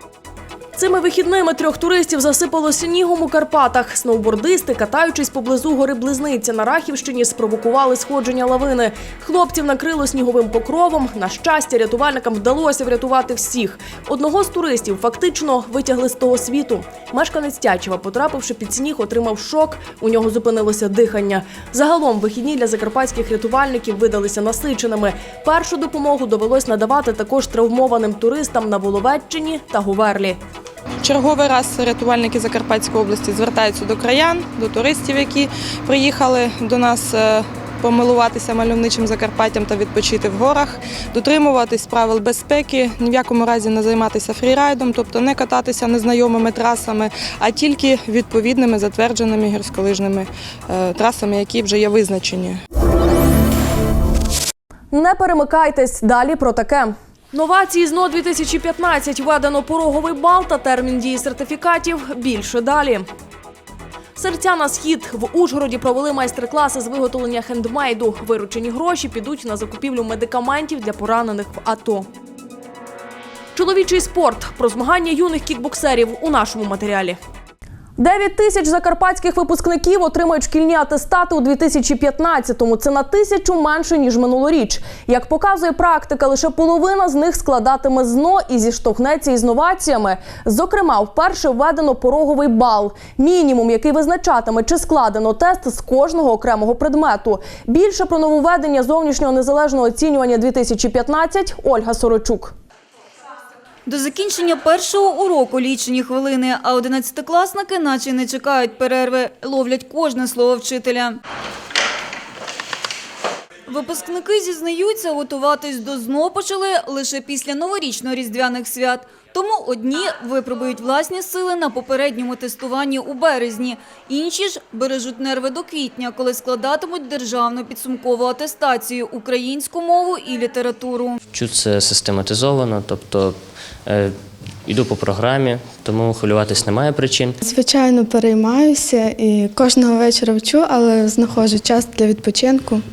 Цими вихідними трьох туристів засипало снігом у Карпатах. Сноубордисти, катаючись поблизу гори Близниця на Рахівщині, спровокували сходження лавини. Хлопців накрило сніговим покровом. На щастя, рятувальникам вдалося врятувати всіх. Одного з туристів фактично витягли з того світу. Мешканець Тячева, потрапивши під сніг, отримав шок. У нього зупинилося дихання. Загалом вихідні для закарпатських рятувальників видалися насиченими. Першу допомогу довелось надавати також травмованим туристам на Воловеччині та Гуверлі. Черговий раз рятувальники Закарпатської області звертаються до краян, до туристів, які приїхали до нас е, помилуватися мальовничим Закарпаттям та відпочити в горах, дотримуватись правил безпеки, ні в якому разі не займатися фрірайдом, тобто не кататися незнайомими трасами, а тільки відповідними затвердженими гірськолижними е, трасами, які вже є визначені. Не перемикайтесь далі про таке. Новації ЗНО 2015 введено пороговий бал та термін дії сертифікатів. Більше далі. Серця на схід в Ужгороді провели майстер-класи з виготовлення хендмейду. Виручені гроші підуть на закупівлю медикаментів для поранених в АТО. Чоловічий спорт про змагання юних кікбоксерів у нашому матеріалі. 9 тисяч закарпатських випускників отримають шкільні атестати у 2015-му. Це на тисячу менше ніж минулоріч. Як показує практика, лише половина з них складатиме ЗНО і зіштовхнеться із новаціями. Зокрема, вперше введено пороговий бал мінімум, який визначатиме, чи складено тест з кожного окремого предмету. Більше про нововведення зовнішнього незалежного оцінювання 2015 Ольга Сорочук. До закінчення першого уроку лічені хвилини, а одинадцятикласники наче не чекають перерви, ловлять кожне слово вчителя. Випускники зізнаються, готуватись до ЗНО почали лише після новорічно-різдвяних свят. Тому одні випробують власні сили на попередньому тестуванні у березні, інші ж бережуть нерви до квітня, коли складатимуть державну підсумкову атестацію українську мову і літературу. Вчу це систематизовано, тобто йду по програмі, тому хвилюватись немає причин. Звичайно, переймаюся і кожного вечора вчу, але знаходжу час для відпочинку.